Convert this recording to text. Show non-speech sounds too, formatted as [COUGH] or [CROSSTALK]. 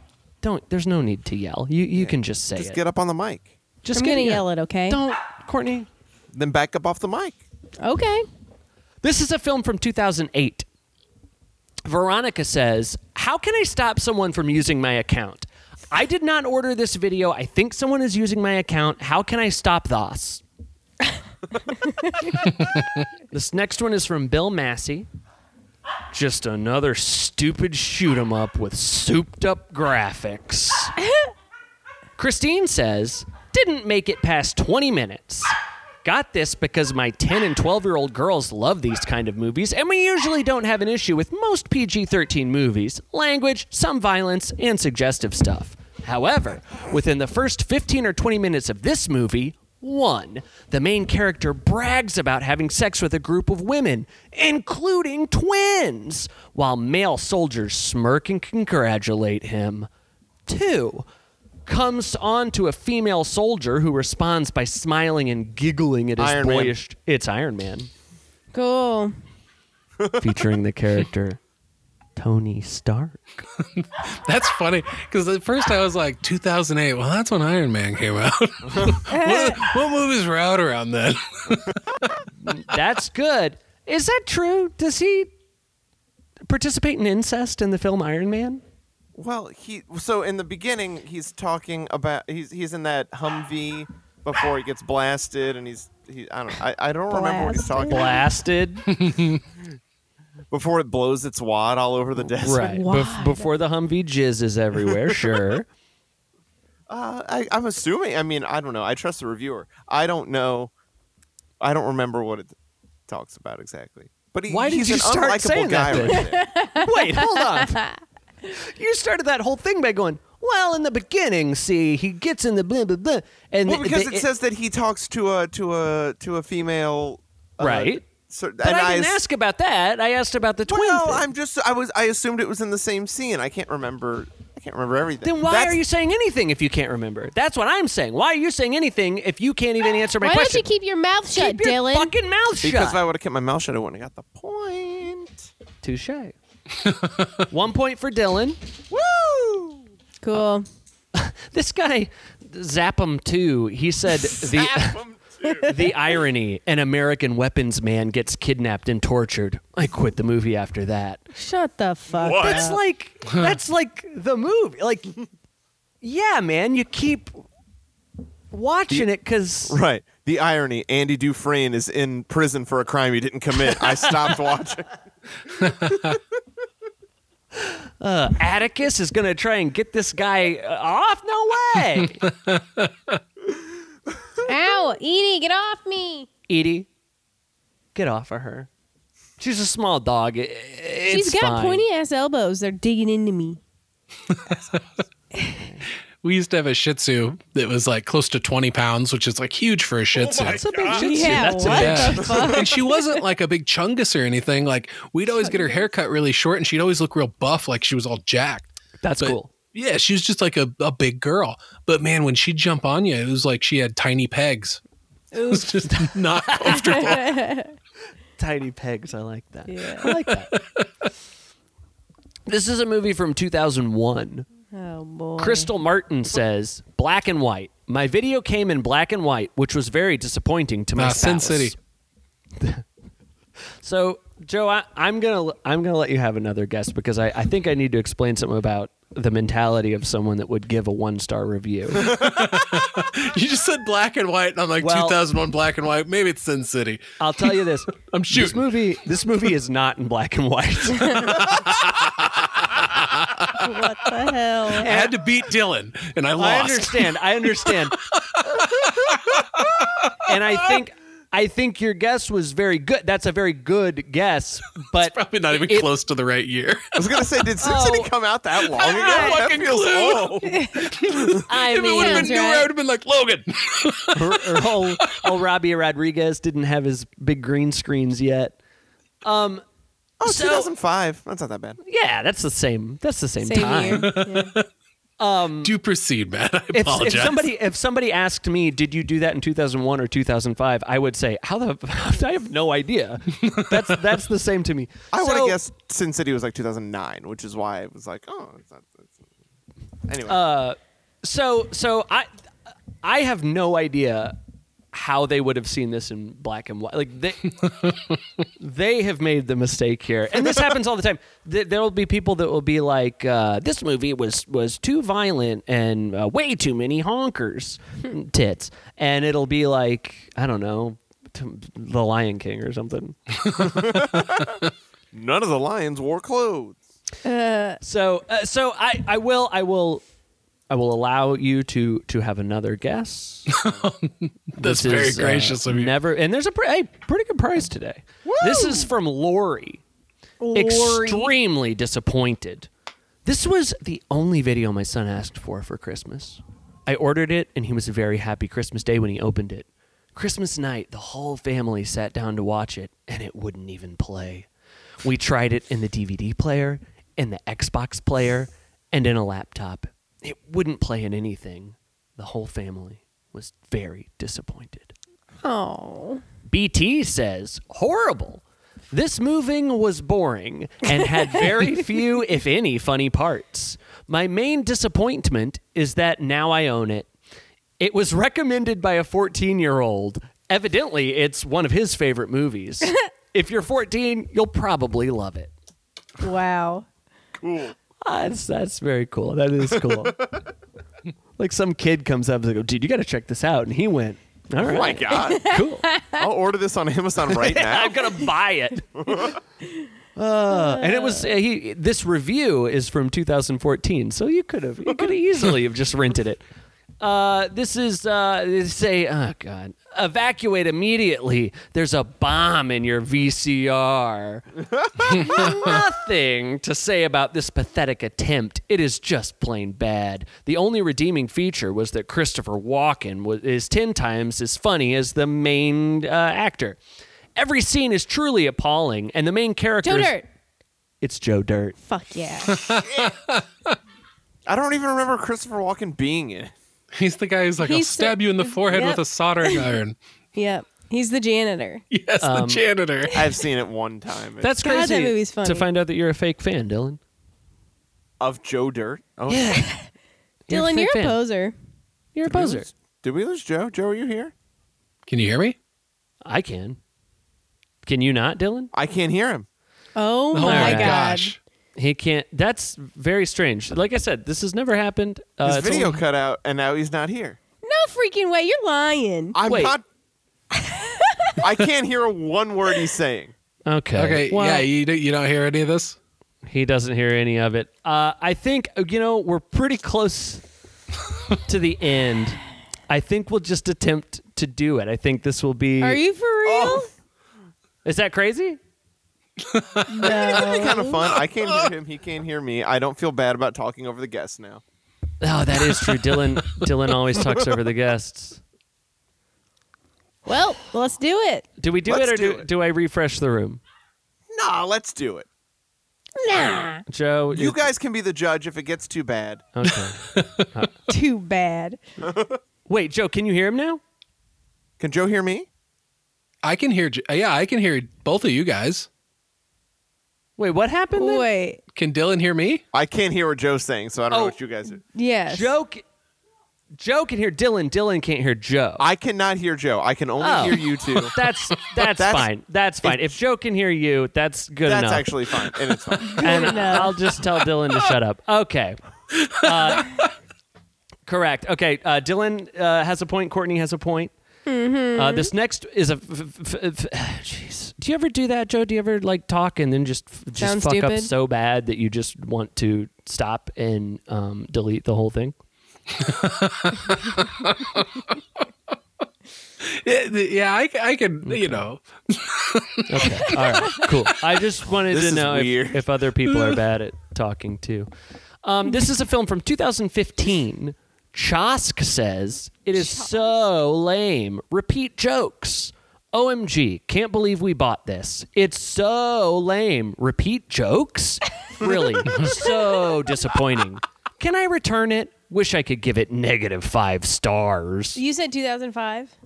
Don't. There's no need to yell. You you can just say Just it. get up on the mic. just I'm get gonna it. yell it, okay? Don't, Courtney. Then back up off the mic. Okay. This is a film from 2008. Veronica says, How can I stop someone from using my account? I did not order this video. I think someone is using my account. How can I stop thus? [LAUGHS] this next one is from Bill Massey. Just another stupid shoot 'em up with souped up graphics. Christine says, Didn't make it past 20 minutes. Got this because my 10 and 12 year old girls love these kind of movies, and we usually don't have an issue with most PG 13 movies language, some violence, and suggestive stuff. However, within the first 15 or 20 minutes of this movie, one, the main character brags about having sex with a group of women, including twins, while male soldiers smirk and congratulate him. Two, comes on to a female soldier who responds by smiling and giggling at his Iron Man. boyish. It's Iron [LAUGHS] Man, Cool. featuring the character Tony Stark. That's funny because at first I was like 2008. Well, that's when Iron Man came out. [LAUGHS] what, what movies were out around then? [LAUGHS] That's good. Is that true? Does he participate in incest in the film Iron Man? Well, he so in the beginning he's talking about he's he's in that Humvee before he gets blasted and he's he I don't I, I don't remember what he's talking Blasted. about [LAUGHS] Blasted, before it blows its wad all over the desert. right? Bef- Why? before the Humvee jizz is everywhere, [LAUGHS] sure. Uh, I I'm assuming I mean I don't know. I trust the reviewer. I don't know. I don't remember what it talks about exactly. But he, Why did he's you an start unlikable saying guy that right [LAUGHS] there. Wait, hold on. You started that whole thing by going, well, in the beginning, see, he gets in the blah blah blah, and Well, th- because they- it says that he talks to a to a to a female uh, Right. So, But and I didn't ass- ask about that. I asked about the twin. Well, thing. I'm just I was I assumed it was in the same scene. I can't remember I can't remember everything. then why That's- are you saying anything if you can't remember? That's what I'm saying. Why are you saying anything if you can't even answer my Why question? don't you keep your mouth shut, Keep your Dylan? fucking mouth Because shut. if I would have kept my mouth shut, I wouldn't have got the point. Touche. One point for Dylan. Woo! cool. This guy, Zappum two. He said the Album two. [LAUGHS] the irony: an American weapons man gets kidnapped and tortured. I quit the movie after that. Shut the fuck up. That's [LAUGHS] like that's like the movie. Like, yeah, man, you keep watching it because Right. The irony: Andy Dufresne is in prison for a crime he didn't commit. [LAUGHS] I stopped watching. uh, Atticus is going to try and get this guy uh, off. No [LAUGHS] way, Ow, Edie, get off me. Edie, get off of her. She's a small dog. It- it's She's got fine. pointy ass elbows. They're digging into me. We used to have a Shih Tzu that was like close to 20 pounds, which is like huge for a Shih Tzu. That's a big shih tzu. Yeah, That's a what? big- Yeah. and she wasn't like a big chungus or anything. Like we'd always get her hair cut really short and she'd always look real buff, like she was all jacked. That's But- cool. Yeah, she was just like a, a big girl. But man, when she'd jump on you, it was like she had tiny pegs. It was [LAUGHS] just not comfortable. Tiny pegs. I like that. [LAUGHS] Yeah. I like that. this is a movie from 2001. Oh boy. Oh, Crystal Martin says black and white. My video came in black and white, which was very disappointing to my Ah, Sin spouse. City. So, Joe, I, I'm gonna I'm gonna let you have another guess because I, I think I need to explain something about the mentality of someone that would give a one star [LAUGHS] review. You just said black and white, and I'm like Well- 2001 black and white. Maybe it's Sin City. I'll tell you this: I'm this shooting. movie this movie is not in black and [LAUGHS] white. What the [LAUGHS] hell? I had to beat Dylan, and I I lost. understand. I understand. and I think I think your guess was very good. That's a very good guess, but [LAUGHS] Probably not even It- close to the right year. I was gonna say, did Sin City Oh. come out that long ago? have no That fucking feels clue. [LAUGHS] old. I if it would have been sounds newer, I right. would have been like Logan. or, or old, old Robbie Rodriguez didn't have his big green screens yet. Oh, So- 2005. That's not that bad. Yeah, that's the same. That's the same, Same time. year. [LAUGHS] Yeah. Do proceed, Matt. [LAUGHS] I If, apologize. if somebody if somebody asked me, did you do that in 2001 or 2005? I would say, how the [LAUGHS] I have no idea. That's that's the same to me. I would have So, guessed Sin City was like 2009, which is why it was like, oh, it's not. It's... Anyway, Uh, So so I I have no idea how they would have seen this in black and white. Like they they have made the mistake here, and this happens all the time. Th- There will be people that will be like, uh, "This movie was was too violent and uh, way too many honkers, tits," and it'll be like, I don't know, t- The Lion King or something. none of the lions wore clothes. So uh, so I I will I will. I will allow you to to have another guess. This That's very is, uh, gracious of you. Never, and there's a pre- hey, pretty good price today. This is from Lori. Lori. Extremely disappointed. This was the only video my son asked for for Christmas. I ordered it, and he was very happy Christmas Day when he opened it. Christmas night, the whole family sat down to watch it, and it wouldn't even play. We tried it in the DVD player, in the Xbox player, and in a laptop. It wouldn't play in anything. The whole family was very disappointed. Oh. BT says, horrible. This moving was boring and had very few, if any, funny parts. My main disappointment is that now I own it. It was recommended by a 14 year old. Evidently, it's one of his favorite movies. if you're 14, you'll probably love it. Wow. Ah, That's, that's very cool. That is cool. like some kid comes up and goes, dude, you got to check this out. And he went, all Oh my right, [LAUGHS] god! cool. I'll order this on Amazon [LAUGHS] right now. [LAUGHS] I'm gonna buy it. Uh, and it was uh, he. This review is from 2014, so you could have you could easily have just rented it. Uh, this is uh, they say, oh god, evacuate immediately. There's a bomb in your [LAUGHS] VCR. Nothing to say about this pathetic attempt. It is just plain bad. The only redeeming feature was that Christopher Walken was, is ten times as funny as the main uh, actor. Every scene is truly appalling, and the main character Joe Dirt. it's Joe Dirt. Fuck yeah. [LAUGHS] I don't even remember Christopher Walken [LAUGHS] being in it. He's the guy who's like, I'll He's the- stab you in the forehead Yep. with a soldering iron. [LAUGHS] yep. He's the janitor. Yes, the janitor. I've seen it one time. It's That's God, crazy. that movie's funny. To find out that you're a fake fan, Dylan. of Joe Dirt. Oh, You're a Dylan, fake you're fan. a poser. You're a did we poser. lose- Did we lose Joe? Joe, are you here? Can you hear me? I can. Can you not, Dylan? I can't hear him. Oh, my my God. gosh. He can't. That's very strange. Like I said, this has never happened. Uh, His it's video only- cut out, and now he's not here. No freaking way. You're lying. I'm Wait. [LAUGHS] not. I can't hear one word he's saying. Okay. Okay, Well, yeah, you, don't- you don't hear any of this? He doesn't hear any of it. Uh, I think uh, you know we're pretty [LAUGHS] close to the end. I think we'll just attempt to do it. I Oh. think this will be. Are you for real? Is that crazy? [LAUGHS] That'd be kind Oh, of fun. I can't hear him. He can't hear me. I don't feel bad about talking over the guests now. Oh, that is true. Dylan. [LAUGHS] Dylan always talks over the guests. Well, let's do it. Do we do Let's it or do do, it. do I refresh the room? Nah, let's do it. Nah. Joe, You guys can be the judge if it gets too bad. [LAUGHS] okay. Too bad. Wait, Joe, can you hear him now? Can Joe hear me? I can hear, J- yeah, I can hear both of you guys. Wait, what happened? then? Wait. Can Dylan hear me? I can't hear what Joe's saying, so I don't know Oh. what you guys are. Yes. Joe, c- Joe can hear Dylan. Dylan can't hear Joe. I cannot hear Joe. I can only Oh. hear you two. [LAUGHS] [LAUGHS] that's, that's That's- fine. That's fine. If, Joe can hear you, that's good That's enough. [LAUGHS] actually fine, and it's [LAUGHS] fine. and enough. I'll just tell Dylan to shut up. Okay. [LAUGHS] Uh, correct. Okay. Uh, Dylan uh, has a point. Courtney has a point. Mm-hmm. Uh, this next is a. F- f- f- f- [SIGHS] Jeez. Do you ever do that, Joe? Do you ever like talk and then just f- just Sound fuck up stupid? so bad that you just want to stop and um, delete the whole thing? Yeah, yeah, I, c- I could, you know, Okay. All right. Cool. [LAUGHS] I just wanted This to is know if, weird. if other people are bad at talking too. Um, this is a film from 2015. Chosk says it is so lame. Repeat jokes. OMG, can't believe we bought this. It's so lame. Repeat jokes? Really, so disappointing. Can I return it? Wish I could give it negative five stars. You said 2005?